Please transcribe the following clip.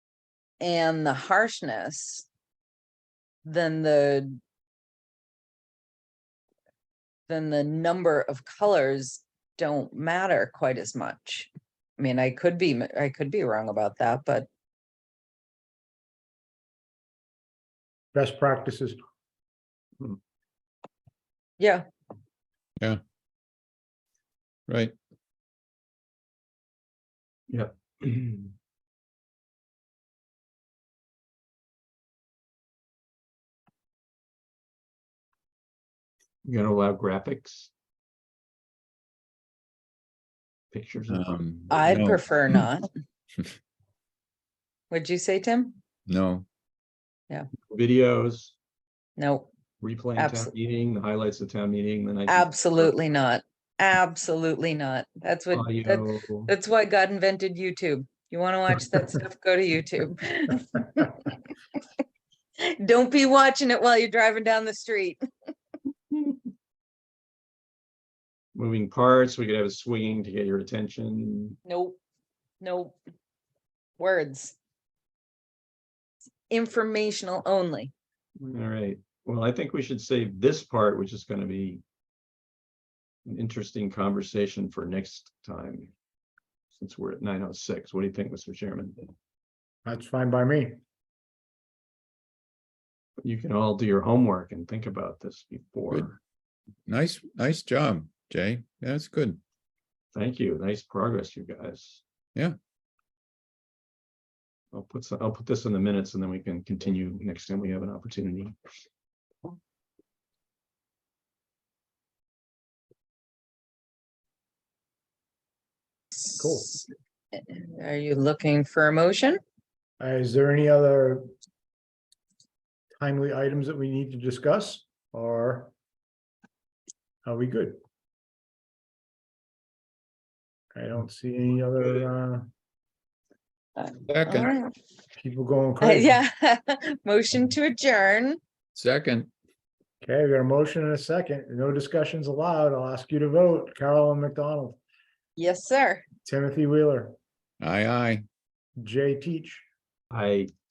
and the harshness, then the then the number of colors don't matter quite as much. I mean, I could be, m- I could be wrong about that, but best practices. yeah, Right, Mm-hmm. You're gonna allow graphics? Pictures? in front. um. I'd no, prefer not. Would you say, Tim? No, Videos, No, replaying town Abso- meeting, the highlights of town meeting, the night. before, absolutely not. Absolutely not. That's what, that- audio. that's why God invented YouTube. You want to watch that stuff, go to YouTube. Don't be watching it while you're driving down the street. Moving parts, we could have a swinging to get your attention. Nope, nope. Words. Informational only. All right, well, I think we should save this part, which is gonna be an interesting conversation for next time. Since we're at nine oh six, what do you think, Mr. Chairman? That's fine by me. You can all do your homework and think about this before. nice, nice job, Jay. That's good. Thank you. Nice progress, you guys. Yeah. I'll put some, I'll put this in the minutes and then we can continue next time we have an opportunity. Cool. S- Are you looking for a motion? Uh, Is there any other timely items that we need to discuss or are we good? I don't see any other uh, All Second, right. people going Uh, crazy. Yeah, motion to adjourn. second, Okay, we got a motion and a second. No discussions allowed. I'll ask you to vote. Carolyn McDonald, Yes, sir. Timothy Wheeler, aye, aye. Jay Teach, I